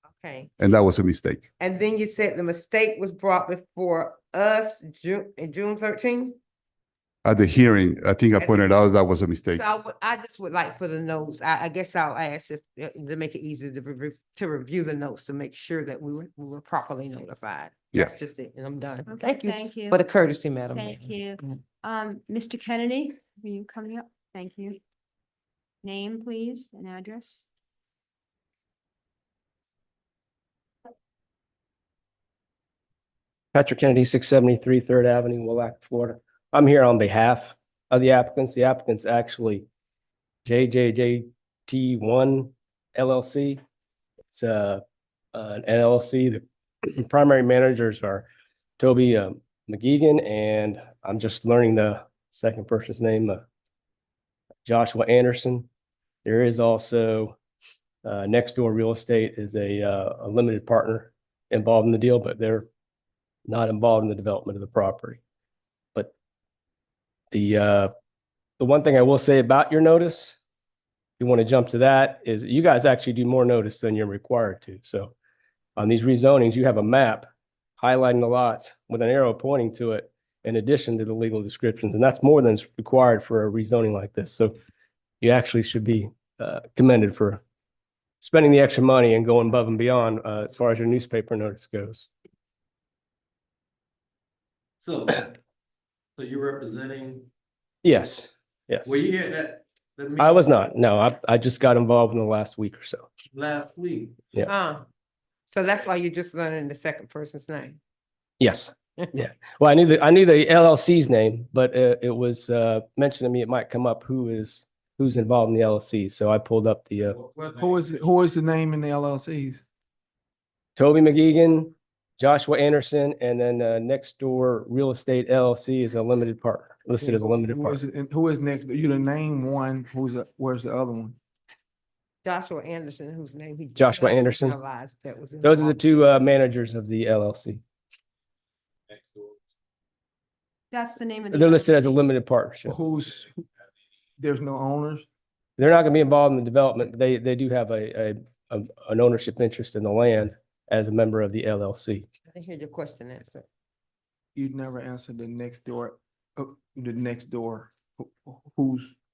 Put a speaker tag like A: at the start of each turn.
A: Okay,
B: and that was a mistake.
A: and then you said the mistake was brought before us June, in June thirteen?
B: At the hearing, I think I pointed out that was a mistake.
A: So I would, I just would like for the notes, I, I guess I'll ask if, uh, to make it easier to review, to review the notes to make sure that we were, we were properly notified.
B: Yeah.
A: That's just it, and I'm done.
C: Okay,
A: Thank you
C: Thank you.
A: for the courtesy, Madam.
C: Thank
A: Mayor.
C: you.
A: Mm.
C: Um, Mr. Kennedy, are you coming up? Thank you. Name, please, and address.
D: Patrick Kennedy, six seventy-three Third Avenue, Willac, Florida. I'm here on behalf of the applicants. The applicant's actually JJJT one LLC. It's uh, an LLC. The primary managers are Toby um, McGeegan and I'm just learning the second person's name, uh, Joshua Anderson. There is also uh, Next Door Real Estate is a uh, a limited partner involved in the deal, but they're not involved in the development of the property. But the, uh, the one thing I will say about your notice, if you want to jump to that, is you guys actually do more notice than you're required to. So on these rezonings, you have a map highlighting the lots with an arrow pointing to it in addition to the legal descriptions, and that's more than's required for a rezoning like this. So you actually should be uh, commended for spending the extra money and going above and beyond uh, as far as your newspaper notice goes.
E: So, so you're representing,
D: Yes, yes.
E: were you here at that? that
D: I was not. No, I, I just got involved in the last week or so.
E: meeting Last week.
D: Yeah.
A: Uh, so that's why you're just learning the second person's name.
D: Yes. Yeah. Well, I knew the, I knew the LLC's name, but uh, it was, uh, mentioned to me it might come up who is, who's involved in the LLC. So I pulled up the, uh,
F: Who is, who is the name in the LLCs?
D: Toby McGeegan, Joshua Anderson, and then, uh, next door real estate LLC is a limited partner, listed as a limited
F: Who is
D: partner.
F: it- and Who is next? You to name one, who's, the- where's the other one?
A: Joshua Anderson, whose name he.
D: Joshua
A: just
D: Anderson.
A: realized that was in
D: Those are the
A: wrong.
D: two, uh, managers of the LLC.
C: That's the name of the.
D: They're listed as a
C: LLC.
D: limited partnership.
F: Who's, there's no owners?
D: they're not gonna be involved in the development. but They, they do have a, a, a- an ownership interest in the land as a member of the LLC.
A: I didn't hear your question answered.
F: You never answered the next door, uh, the next door. Who- Who's,